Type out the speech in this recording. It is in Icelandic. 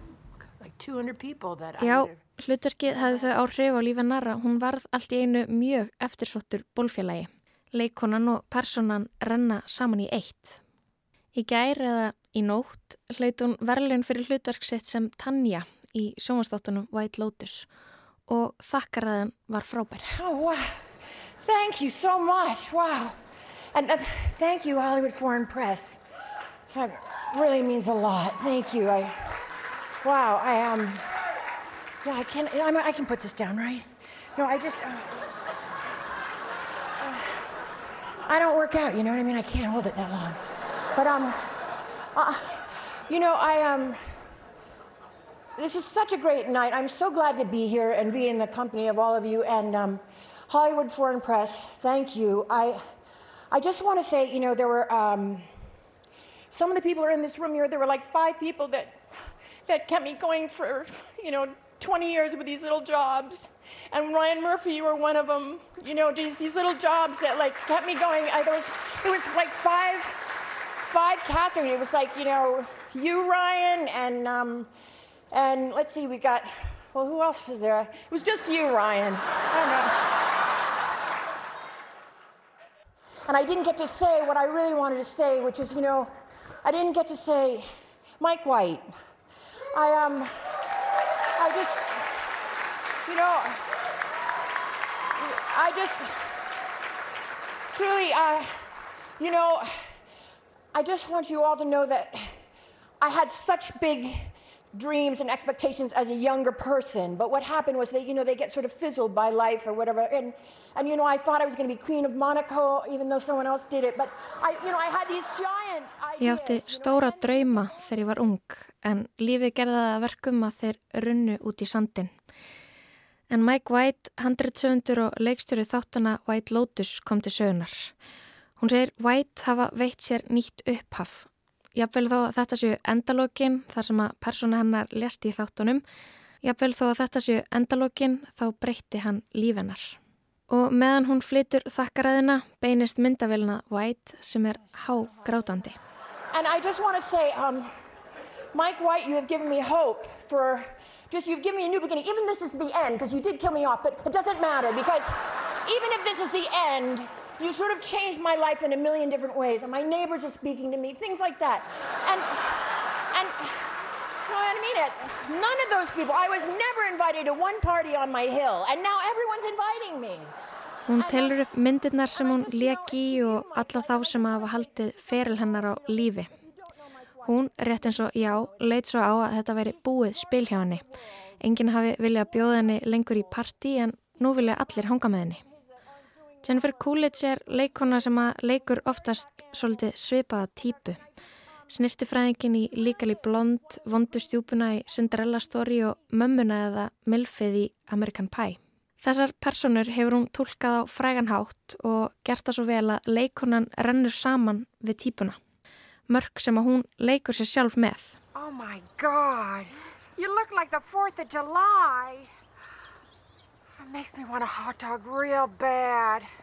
like 200 people that I Já, would- hlutverkið hefði þau áhrif á lífi narra. Hún varð allt í einu mjög eftirsóttur bólfélagi. Leikonan og personan renna saman í eitt. Í gær eða í nótt hlaut hún verðlun fyrir hlutverk sitt sem Tanja í sjónvastáttunum White Lotus og þakkaræðan var frábær. Oh, wow. Thank you so much. Wow. And uh, thank you, Hollywood Foreign Press. That really means a lot. Thank you. I, wow, I Um, yeah, I can, I, I can put this down, right? No, I just, uh, uh, I don't work out, you know what I mean? I can't hold it that long. But, um, uh, you know, I, um, this is such a great night. I'm so glad to be here and be in the company of all of you. And um, Hollywood Foreign Press, thank you. I, I just want to say, you know, there were um, some of the people are in this room here. There were like five people that that kept me going for, you know, 20 years with these little jobs. And Ryan Murphy, you were one of them. You know, these these little jobs that like kept me going. I, there was it was like five five Catherine. It was like you know you Ryan and um, and let's see, we got well, who else was there? It was just you, Ryan. I. And I didn't get to say what I really wanted to say, which is, you know, I didn't get to say Mike White. I um, just, you know, I just truly, I, you know, I just want you all to know that I had such big dreams and expectations as a younger person. But what happened was they, you know, they get sort of fizzled by life or whatever. And, and you know, I thought I was going to be Queen of Monaco, even though someone else did it. But I, you know, I had these giant Ég ideas. átti you know, stóra drauma þegar ég var ung en lífið gerði það að verkum að þeir runnu út í sandin. En Mike White, handritsöfundur og leikstjóri þáttana White Lotus kom til sögunar. Hún segir White hafa veitt sér nýtt upphaf. Jafnvel þó að þetta séu endalókin þar sem að persóna hennar lesti í þáttunum. Jafnvel þó að þetta séu endalókin þá breytti hann lífennar. Og meðan hún flytur þakkaræðina beinist myndavélina White sem er hágrátandi. And I just want to say, um, Mike White, you have given me hope for just, you've given me a new beginning. Even this is the end, because you did kill me off, but it doesn't matter, because even if this is the end, you sort of changed my life in a million different ways. And my neighbors are speaking to me, things like that. And, and, No, I mean it. None of those people. I was never invited to one party on my hill, and now everyone's inviting me. Hún telur upp myndirnar sem hún leki í og alla þá sem hafa haldið feril hennar á lífi. Hún, rétt eins og já, leit svo á að þetta veri búið spil hjá henni. Enginn hafi viljað bjóða henni lengur í partí en nú vilja allir hanga með henni. Jennifer Coolidge er leikona sem að leikur oftast svolítið svipaða típu. Snirtifræðingin í Líkali Blond, Vondustjúpuna í Cinderella Story og Mömmuna eða Milfið í American Pie. Þessar personur hefur hún tólkað á fræganhátt og gert það svo vel að leikonan rennur saman við típuna. Mörg sem að hún leikur sér sjálf með. Oh my God. You look like the 4th of July. It makes me want a hot dog real bad.